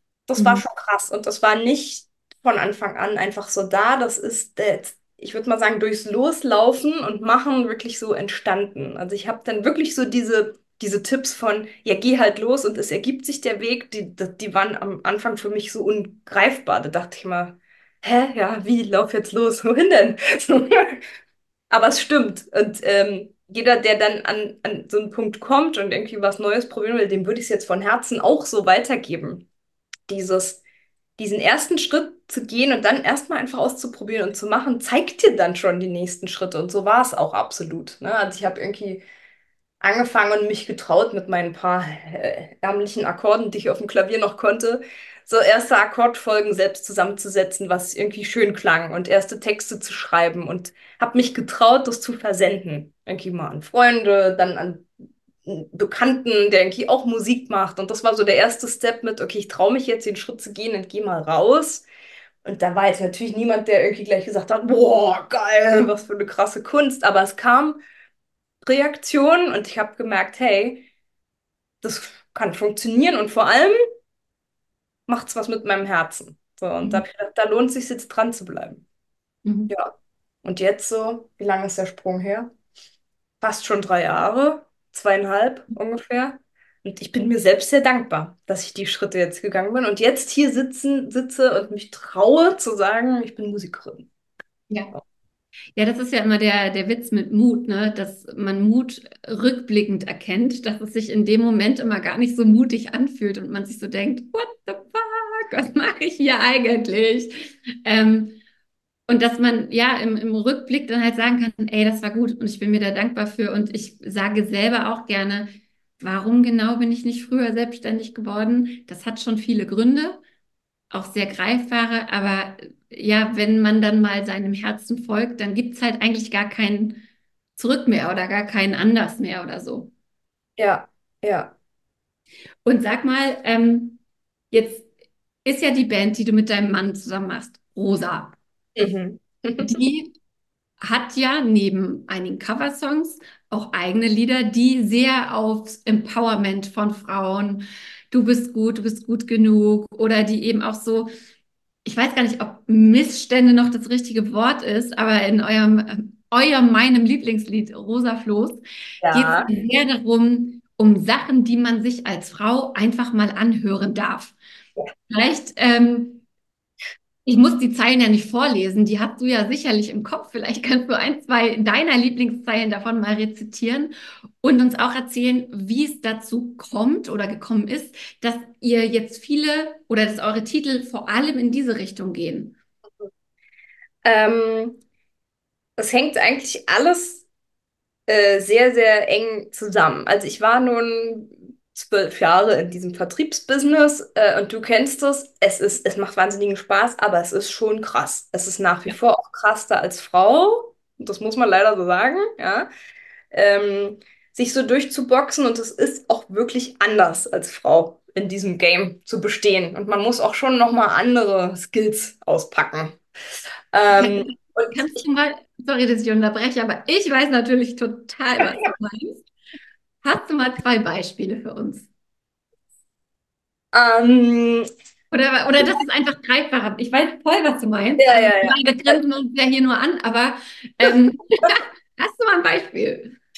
das war Mhm. schon krass und das war nicht von Anfang an einfach so da. Das ist, äh, ich würde mal sagen, durchs Loslaufen und Machen wirklich so entstanden. Also ich habe dann wirklich so diese, diese Tipps von, ja, geh halt los und es ergibt sich der Weg, die, die waren am Anfang für mich so ungreifbar. Da dachte ich mal, hä, ja, wie, lauf jetzt los? Wohin denn? Aber es stimmt. Und ähm, jeder, der dann an, an so einen Punkt kommt und irgendwie was Neues probieren will, dem würde ich es jetzt von Herzen auch so weitergeben dieses, diesen ersten Schritt zu gehen und dann erstmal einfach auszuprobieren und zu machen, zeigt dir dann schon die nächsten Schritte. Und so war es auch absolut. Ne? Also ich habe irgendwie angefangen und mich getraut mit meinen paar äh, ärmlichen Akkorden, die ich auf dem Klavier noch konnte, so erste Akkordfolgen selbst zusammenzusetzen, was irgendwie schön klang und erste Texte zu schreiben und habe mich getraut, das zu versenden. Irgendwie mal an Freunde, dann an Bekannten, der irgendwie auch Musik macht. Und das war so der erste Step mit, okay, ich traue mich jetzt den Schritt zu gehen und gehe mal raus. Und da war jetzt natürlich niemand, der irgendwie gleich gesagt hat, boah, geil, was für eine krasse Kunst. Aber es kam Reaktion und ich habe gemerkt, hey, das kann funktionieren und vor allem macht es was mit meinem Herzen. So, und da, Mhm. gedacht, da lohnt es sich jetzt dran zu bleiben. Mhm. Ja. Und jetzt so, wie lange ist der Sprung her? Fast schon drei Jahre, zweieinhalb ungefähr. Und ich bin mir selbst sehr dankbar, dass ich die Schritte jetzt gegangen bin und jetzt hier sitzen, sitze und mich traue zu sagen, ich bin Musikerin. Ja. Ja, das ist ja immer der, der Witz mit Mut, ne? Dass man Mut rückblickend erkennt, dass es sich in dem Moment immer gar nicht so mutig anfühlt und man sich so denkt, what the fuck, was mache ich hier eigentlich? Ähm, und dass man ja im, im Rückblick dann halt sagen kann, ey, das war gut und ich bin mir da dankbar für und ich sage selber auch gerne, warum genau bin ich nicht früher selbstständig geworden? Das hat schon viele Gründe auch sehr greifbare, aber ja, wenn man dann mal seinem Herzen folgt, dann gibt es halt eigentlich gar kein Zurück mehr oder gar keinen Anders mehr oder so. Ja, ja. Und sag mal, ähm, jetzt ist ja die Band, die du mit deinem Mann zusammen machst, Rosa. Mhm. Die hat ja neben einigen Coversongs auch eigene Lieder, die sehr aufs Empowerment von Frauen, du bist gut, du bist gut genug oder die eben auch so ich weiß gar nicht, ob Missstände noch das richtige Wort ist, aber in eurem, eurem meinem Lieblingslied Rosa Floß geht es Ja. sehr darum, um Sachen, die man sich als Frau einfach mal anhören darf. Vielleicht, ähm, ich muss die Zeilen ja nicht vorlesen, die hast du ja sicherlich im Kopf. Vielleicht kannst du ein, zwei deiner Lieblingszeilen davon mal rezitieren und uns auch erzählen, wie es dazu kommt oder gekommen ist, dass ihr jetzt viele oder dass eure Titel vor allem in diese Richtung gehen. Ähm, das hängt eigentlich alles äh, sehr, sehr eng zusammen. Also ich war nun zwölf Jahre in diesem Vertriebsbusiness äh, und du kennst es. Es ist, es macht wahnsinnigen Spaß, aber es ist schon krass. Es ist nach wie vor auch krass da als Frau. Das muss man leider so sagen, ja. Ähm, sich so durchzuboxen und es ist auch wirklich anders als Frau in diesem Game zu bestehen. Und man muss auch schon nochmal andere Skills auspacken. Ähm, und Kannst du mal, sorry, dass ich unterbreche, aber ich weiß natürlich total, was du meinst. Hast du mal zwei Beispiele für uns? ähm, Oder, oder das ist einfach greifbarer. Ich weiß voll, was du meinst. ja, Also, ja, ich ja. wir grenzen uns ja hier nur an, aber ähm, hast du mal ein Beispiel?